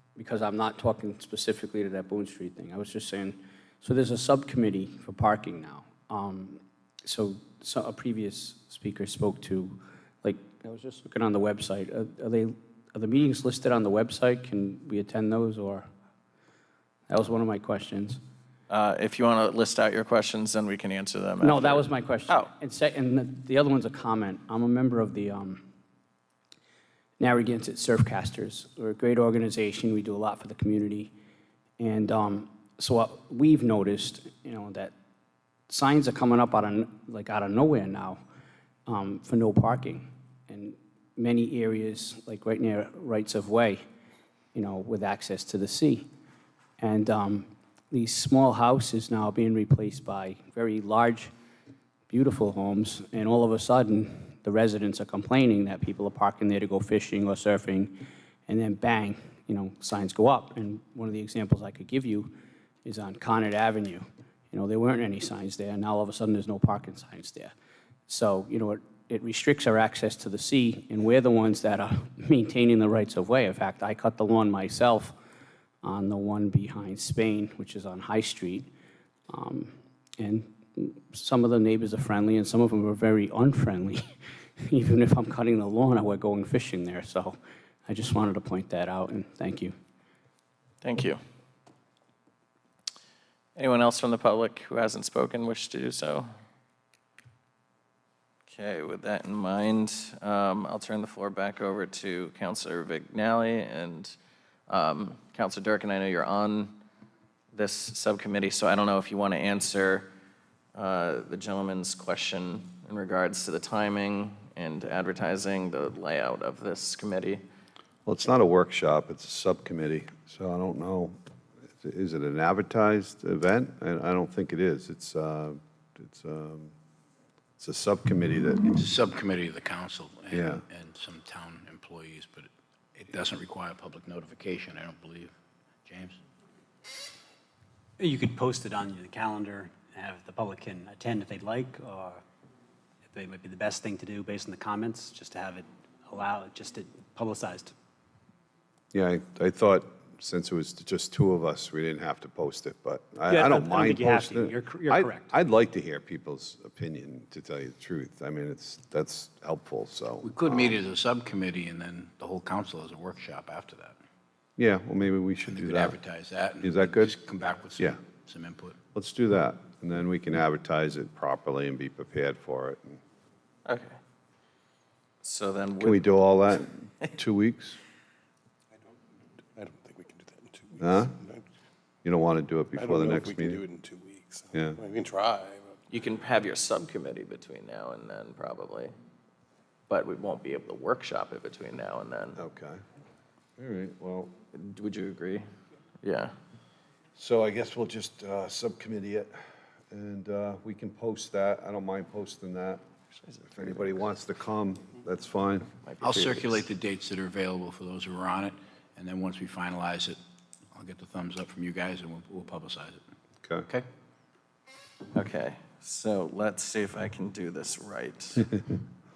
because I'm not talking specifically to that Boone Street thing. I was just saying, so there's a subcommittee for parking now. Um, So, so a previous speaker spoke to, like, I was just looking on the website, are are they, are the meetings listed on the website? Can we attend those, or? That was one of my questions. Uh, If you want to list out your questions, then we can answer them. No, that after. was my question. Oh. And sec and the- the other one's a comment. I'm a member of the um, Narragansett Surfcasters. We're a great organization. We do a lot for the community. And um, so what we've noticed, you know, that signs are coming up out of, n- like, out of nowhere now um, for no parking. And many areas, like right near rights of way, you know, with access to the sea. And um, these small houses now are being replaced by very large, beautiful homes, and all of a sudden, the residents are complaining that people are parking there to go fishing or surfing, and then bang, you know, signs go up. And one of the examples I could give you is on Connet Avenue. You know, there weren't any signs there, and now all of a sudden, there's no parking signs there. So, you know, it- it restricts our access to the sea, and we're the ones that are maintaining the rights of way. In fact, I cut the lawn myself on the one behind Spain, which is on High Street. Um, And some of the neighbors are friendly, and some of them are very unfriendly. Even if I'm cutting the lawn, we're going fishing there, so I just wanted to point that out, and thank you. Thank you. Anyone else from the public who hasn't spoken wish to do so? Okay, with that in mind, um, I'll turn the floor back over to Counselor Vignali and um, Counselor Durkin. I know you're on this subcommittee, so I don't know if you want to answer uh, the gentleman's question in regards to the timing and advertising, the layout of this committee. Well, it's not a workshop, it's a subcommittee, so I don't know. Is it an advertised event? I, I don't think it is. It's, uh, it's, um, it's a subcommittee that, It's a subcommittee of the council and, Yeah. and some town employees, but it doesn't require public notification, I don't believe. James? You could post it on the calendar, have the public can attend if they'd like, or if they might be the best thing to do based on the comments, just to have it allow, just it publicized. yeah, I, I thought since it was just two of us, we didn't have to post it, but I, Yeah, I I don't don't mind think you have to. posting it. You're cor- you're I- correct. I'd like to hear people's opinion, to tell you the truth. I mean, it's, that's helpful, We so. could meet as a subcommittee and then the whole council as a workshop after that. Yeah, well, maybe we should And do you could that. advertise that. and Is that good? Just come back with Yeah. some, some input. Let's do that, and then we can advertise it properly and be prepared for it. and- Okay. So then, Can we with- do all that in two weeks? I don't think we can do that in two weeks. Huh? I- You don't want to do it I before don't the know if next we meeting? can do it in two weeks. Yeah. I mean, We can try, but. you can have your subcommittee between now and then, probably. But we won't be able to workshop it between now and then. Okay. All right, well, Would you agree? Yeah. so I guess we'll just uh, subcommittee it, and uh, we can post that. I don't mind posting that. If anybody wants to come, that's fine. Might be I'll three weeks. circulate the dates that are available for those who are on it, and then once we finalize it, I'll get the thumbs up from you guys and we'll, we'll publicize it. Okay. Okay? Okay, so let's see if I can do this right.